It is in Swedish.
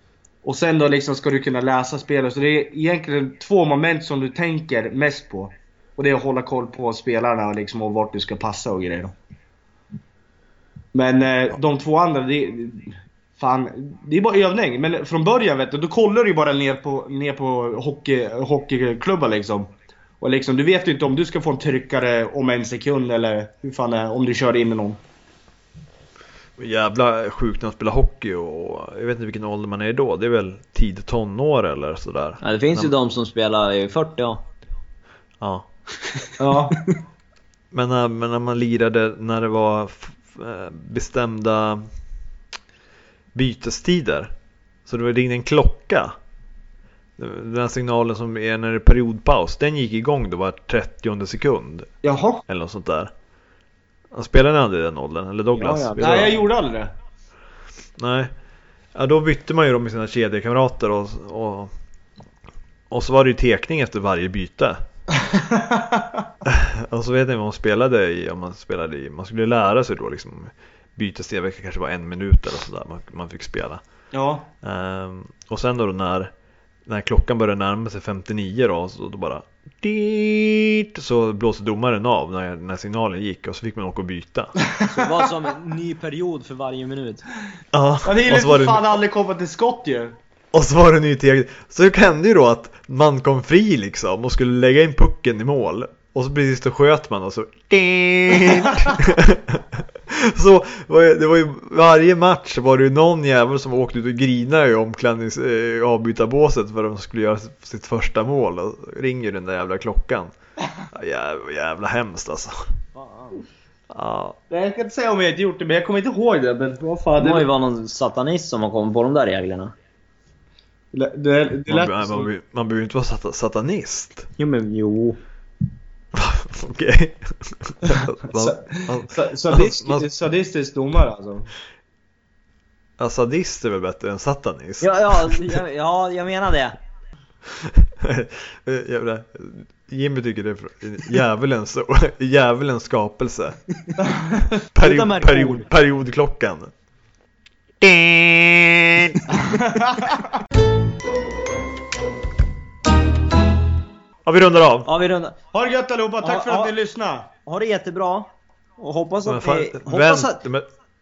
Och sen då liksom ska du kunna läsa spelet. Så det är egentligen två moment som du tänker mest på. Och det är att hålla koll på spelarna och, liksom, och vart du ska passa och grejer. då. Men eh, de två andra, det, fan, det är bara övning. Men från början vet du, då kollar du ju bara ner på, ner på hockey, hockeyklubbar liksom. Och liksom, du vet ju inte om du ska få en tryckare om en sekund eller hur fan det är, om du kör in i någon. Jävla sjukt när man spelar hockey och jag vet inte vilken ålder man är i då. Det är väl tidigt tonår eller sådär. Ja, det finns ju Men- de som spelar i 40 ja. Ja. Ja. Men, när- men när man lirade när det var f- f- eh, bestämda bytestider. Så det var- ringde en klocka. Den här signalen som är när det är periodpaus. Den gick igång då var 30 sekund. Jaha. Eller något sånt där. Han spelade aldrig i den åldern? Eller Ja, Douglas? ja. Spelade Nej, jag han? gjorde aldrig det. Nej. Ja, då bytte man ju dem med sina kedjekamrater och, och, och så var det ju tekning efter varje byte. och så vet ni vad man spelade i, om man spelade i, man skulle lära sig då liksom bytessteg kanske var en minut eller sådär man, man fick spela. Ja. Ehm, och sen då när, när klockan började närma sig 59 då, så då bara dit, så blåste domaren av när, när signalen gick och så fick man åka och byta. Så det var som en ny period för varje minut. Ja, Ja, det och så gillar var ju det- fan aldrig komma till skott ju. Och så var det ny teg. Så det hände ju då att man kom fri liksom och skulle lägga in pucken i mål. Och så precis då sköt man och så... så var det, det var ju varje match var det ju någon jävel som åkte ut och grinade i omklädnings... Eh, avbytarbåset för att de skulle göra sitt första mål. Och ringer ju den där jävla klockan. Ja, Jävla, jävla hemskt alltså. Fan. Ja, Nej, Jag kan inte säga om jag inte gjort det, men jag kommer inte ihåg det. Men vad fan, Det må ju det, vara någon satanist som har kommit på de där reglerna. det, det, det man, lät man, som... man, man behöver ju inte vara sat- satanist. Jo men jo. Okej. Man- sa- sadist- man- Sadistisk domare alltså. Ja, sadist är väl bättre än satanist? Ja, ja, ja, ja jag menar det. Jävlar. Eh, Jimmy tycker det är för- djävulens, djävulens skapelse. Sluta Period, med det här period, ordet. periodklockan. Ja, vi rundar av. Ja, vi rundar. Ha det gött allihopa, tack Ja, för att ja. ni lyssnade. Ha det jättebra. Och hoppas Men att fan, vi... vänt, Hoppas att, men,